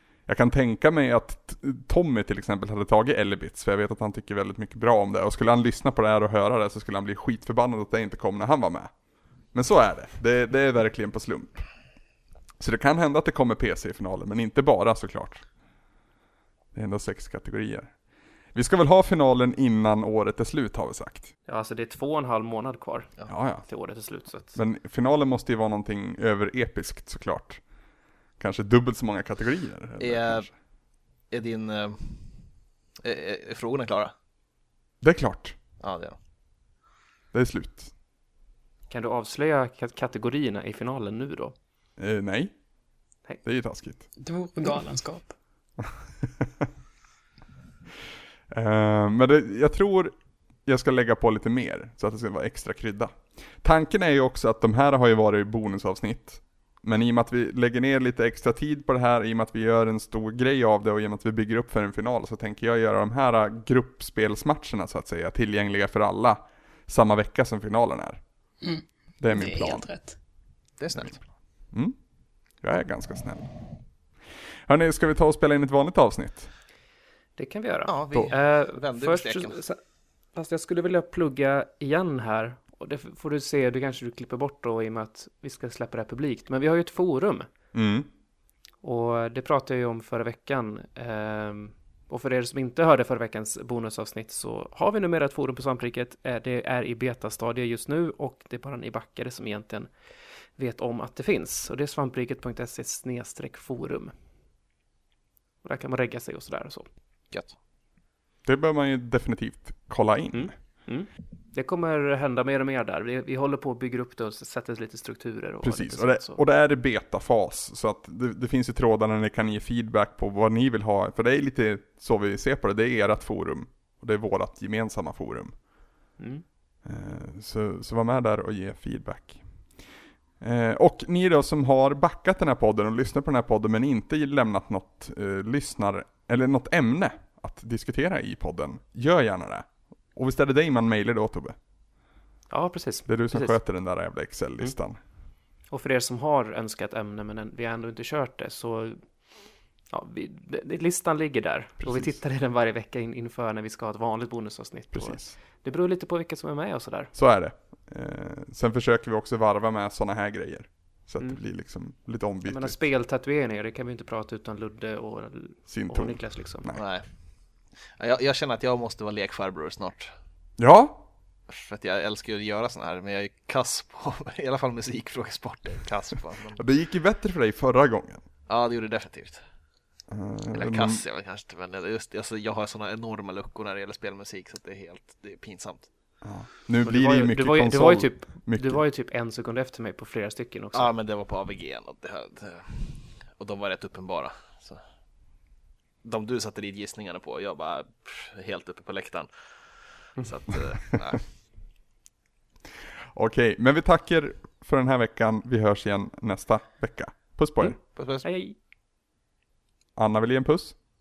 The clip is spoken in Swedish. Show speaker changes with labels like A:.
A: Jag kan tänka mig att t- Tommy till exempel hade tagit Elbits, för jag vet att han tycker väldigt mycket bra om det. Och skulle han lyssna på det här och höra det så skulle han bli skitförbannad att det inte kom när han var med. Men så är det, det, det är verkligen på slump. Så det kan hända att det kommer PC i finalen, men inte bara såklart. Det är ändå sex kategorier. Vi ska väl ha finalen innan året är slut har vi sagt.
B: Ja, alltså det är två och en halv månad kvar
A: Ja, ja.
B: till året är slut. Så att,
A: Men finalen måste ju vara någonting överepiskt såklart. Kanske dubbelt så många kategorier. eller
C: Är-
A: kanske.
C: Är din... eh, Är, är, är frågorna klara?
A: Det är klart,
C: Ja, det är de.
A: det är slut.
B: kan du avslöja ka- kategorierna i finalen nu då?
A: Eh, nej.
B: Nej.
A: det är ju taskigt.
D: Det vore galenskap.
A: Eh, men det, jag tror jag ska lägga på lite mer, så att det ska vara extra krydda. Tanken är ju också att de här har ju varit bonusavsnitt. Men i och med att vi lägger ner lite extra tid på det här, i och med att vi gör en stor grej av det och i och med att vi bygger upp för en final så tänker jag göra de här eh, gruppspelsmatcherna så att säga tillgängliga för alla samma vecka som finalen är. Det är min
D: Mm. det är
A: plan.
D: helt rätt.
C: Det är snällt.
A: Jag är ganska snäll. Hörni, ska vi ta och spela in ett vanligt avsnitt?
B: Det kan vi göra.
C: Ja, vi
A: Då.
B: Eh,
C: vänder
B: först,
C: först... steken.
B: så- fast jag skulle vilja plugga igen här. Och det får du se, du kanske du klipper bort då i och med att vi ska släppa det här publikt. Men vi har ju ett forum.
A: Mm.
B: Och det pratade jag ju om förra veckan. Ehm, Och för er som inte hörde förra veckans bonusavsnitt så har vi numera ett forum på Svampriket. Eh, Det är i betastadie just nu och det är bara ni backare som egentligen vet om att det finns. Och det är svampriket.se snedstreck forum. Och där kan man regga sig och sådär och så.
C: Gött.
A: Det bör man ju definitivt kolla in.
B: Mm. Det kommer hända mer och mer där. Vi, vi håller på och bygger upp det och sätter lite strukturer. Och
A: Precis,
B: lite
A: och det,
B: sånt, så.
A: och det är i betafas, så att det, det finns ju trådar där ni kan ge feedback på vad ni vill ha, för det är lite så vi ser på det, det är ert forum, och det är vårt gemensamma forum.
B: Mm.
A: Eh, Så, så var med där och ge feedback. Eh, Och ni då som har backat den här podden och lyssnat på den här podden men inte lämnat något, eh, lyssnar, eller något ämne att diskutera i podden, gör gärna det. Och visst är det dig man mejlar då Tobbe?
B: Ja, precis.
A: Det är du som
B: Precis. Mm.
A: sköter den där jävla Excel-listan.
B: Och för er som har önskat ämne men än- vi har ändå inte kört det så ja, vi, det- det- listan ligger där. Och vi
A: Precis.
B: tittar i den varje vecka in, inför när vi ska ha ett vanligt bonusavsnitt. Och
A: Precis.
B: Det beror lite på vilka som är med och sådär.
A: Så är det. Eh, sen försöker vi också varva med sådana här grejer. Så att
B: Mm.
A: det blir liksom lite
B: Jag menar
A: ombytligt.
B: speltatueringar, det kan vi inte prata utan Ludde och,
A: Sin
B: och
A: ton.
B: Niklas liksom.
A: Nej.
C: Nej. Ja, Jag, jag känner att jag måste vara lekfarbror snart.
A: Ja,
C: För att jag älskar ju att göra sådana här, men jag är kass på, i alla fall musikfrågesport är jag kass på. Men,
A: det gick ju bättre för dig förra gången.
C: ja, det gjorde det definitivt.
A: Eh,
C: Eller
A: men-
C: kass jag kanske inte, men just, alltså, jag har sådana enorma luckor när det gäller spelmusik så att det är helt det är pinsamt.
A: Nu
B: Men
A: blir det ju
B: ju-
A: mycket
B: du var ju, du
A: konsol.
B: var ju typ,
A: mycket.
B: Du var ju typ en sekund efter mig på flera stycken också.
C: Ja, men det var på AVG och, det, det, och de var rätt uppenbara. Så. De du satte dit gissningarna på, jag bara pff, helt uppe på läktaren. Så att, eh, nej.
A: Okej, men vi tackar för den här veckan. Vi hörs igen nästa vecka. Puss på er.
B: Mm.
C: Puss, puss.
B: Hej, hej.
A: Anna vill ge en puss.